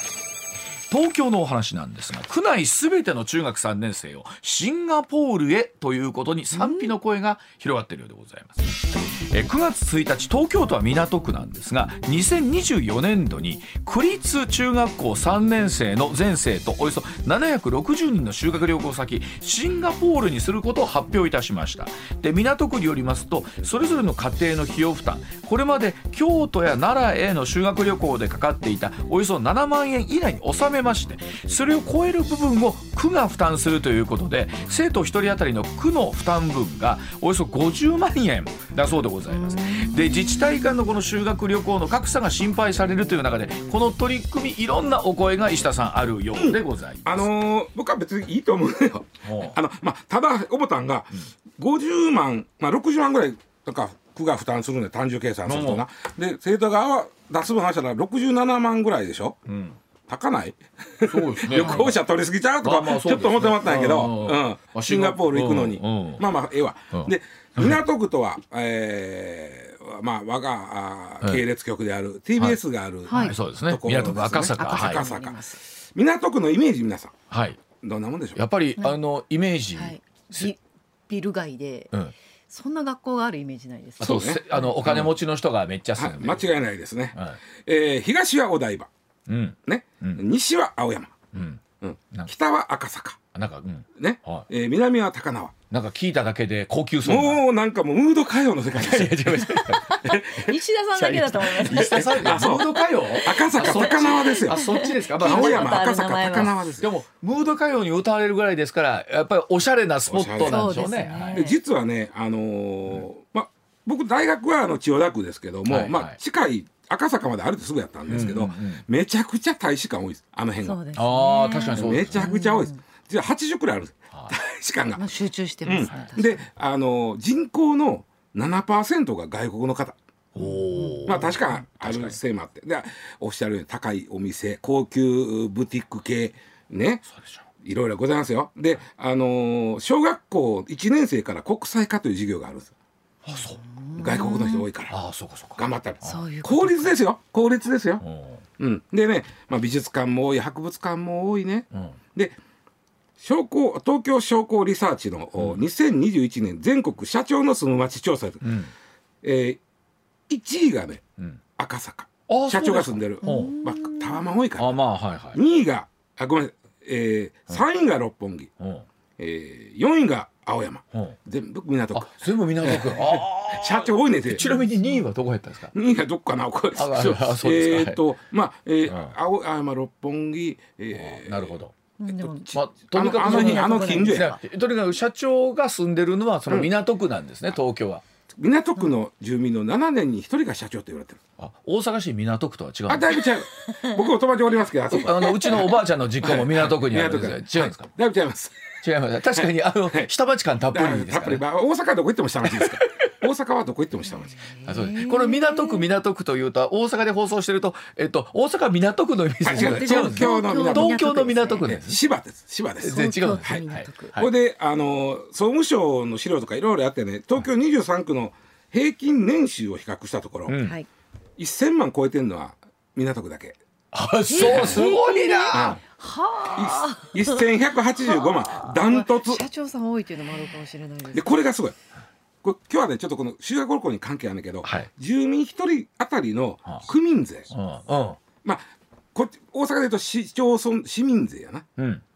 東京のお話なんですが区内すべての中学3年生をシンガポールへということに賛否の声が広がっているようでございますえー9月1日東京都は港区なんですが2024年度に区立中学校3年生の全生徒およそ760人の修学旅行先シンガポールにすることを発表いたしましたで港区によりますとそれぞれの家庭の費用負担これまで京都や奈良への修学旅行でかかっていたおよそ7万円以内に収めましてそれを超える部分を区が負担するということで生徒1人当たりの区の負担分がおよそ50万円だそうでございますで自治体間のこの修学旅行の格差が心配されるという中でこの取り組みいろんなお声が石田さんあるようでございます、あのー僕は別にいいと思うのよほう。あのまあ、ただ、おぼたんが50万、まあ、60万ぐらいとか区が負担するんで、単純計算するとな。で、生徒側は出す分話したら67万ぐらいでしょ。うん高ないそうですね旅行者取りすぎちゃうとまあか、まあそうちですねょっと思ってもらったんやけど、うんうんうんうんまあシンガポール行くのに、うんうんまあまあええわ、うんで港区とは、えーまあ、我があー系列局である TBS がある、はいそうですねところ港区赤坂赤はい坂あります港区のイメージ皆さはいんどんなもんでしょうやっぱり、あのイメージ、はい、ビビル街で、うんそんな学校があるイメージないですあと、そうねせあのお金持ちの人がめっちゃ住はいんでる、間違いないですね、はえー東はお台場、いうんね西は青山、うんうんなんか北は赤坂、なんかうんねはえー南は高輪なんか聞いただけで高級 そうなもうなんかもうムード歌謡の世界ですよ西田さんだけだと思います石田さん、ムード歌謡赤坂高輪ですよあ、そっちですか。まあ、青聞いたこ山とある赤坂名前は高輪ですよでも、ムード歌謡に歌われるぐらいですから、やっぱりおしゃれなスポットなんでしょうそうですねね。で実はね、あのーまあ、僕大学はあの千代田区ですけども、はいはいまあ、近い赤坂まで歩いてすぐやったんですけど、うんうんうんめちゃくちゃ大使館多いですあの辺そうが、ですねああ、確かにそうめですち。ゃくちゃ多いです実は80くらいあるんですはい大使館がまあ、集中してますね、確かにで、あのー人口の7%が外国の方おお。まあ確かあるせいもあってでおっしゃるように高いお店高級ブティック系ねいろいろございますよであのー小学校1年生から国際化という授業があるんですあ、そう。外国の人多いからああ、そうか、そうか。頑張ったらそういうこと効率ですよ効率ですよう、ん。うん、でね、まあ、美術館も多い博物館も多いねうん。で商工東京商工リサーチの、お2021年全国社長の住む町調査、うん。えー、1位がねうん。赤坂あ社長が住んでる、そうですまあ、タワマン多いからあ、まあ、はい、はい。 2位があごめんなさい、えー、3位が六本木、うん。えー、4位が青山うん。全部港あ区、全部港区。ああ。社長多いねんてちなみに2位はどこやったんですか。 2位がどっかなこれあああそうですかえっとまあえーうん青山六本木えーなるほど。うんでもまあ、とにかくあのそあの近所いやとにかく社長が住んでるのはその港区なんですね、東京は。港区の住民の7年に1人が社長って言われてるあ大阪市港区とは違うあんでだいぶ違う僕も友達おりますけどあそすこあのうちのおばあちゃんの実家も港区にあるん港で区すよ違うんですかだいぶ違います違います確かにあの下町感たっぷだりですやっかぱらりねまあ大阪はどこ行っても下町ですから大阪はどこ行っても下町あそうですこの港区港区というと大阪で放送してるとえっと大阪港区のイメージあ違違ううんですね東京の港区東京の港区えですね芝です芝です全然違うんです東京都港区はいこれであの総務省の資料とかいろいろあってね東京23区の平均年収を比較したところ、うんはい、 1000万超えてるのは港区だけあそうすごいなはあい1185万ダントツ社長さん多いというのもあるかもしれないですでこれがすごいこれ今日はねちょっとこの修学旅行に関係あるんだけど、はい住民一人当たりのはあ区民税、うんまあこっち大阪で言うと市町村市民税やなうんうん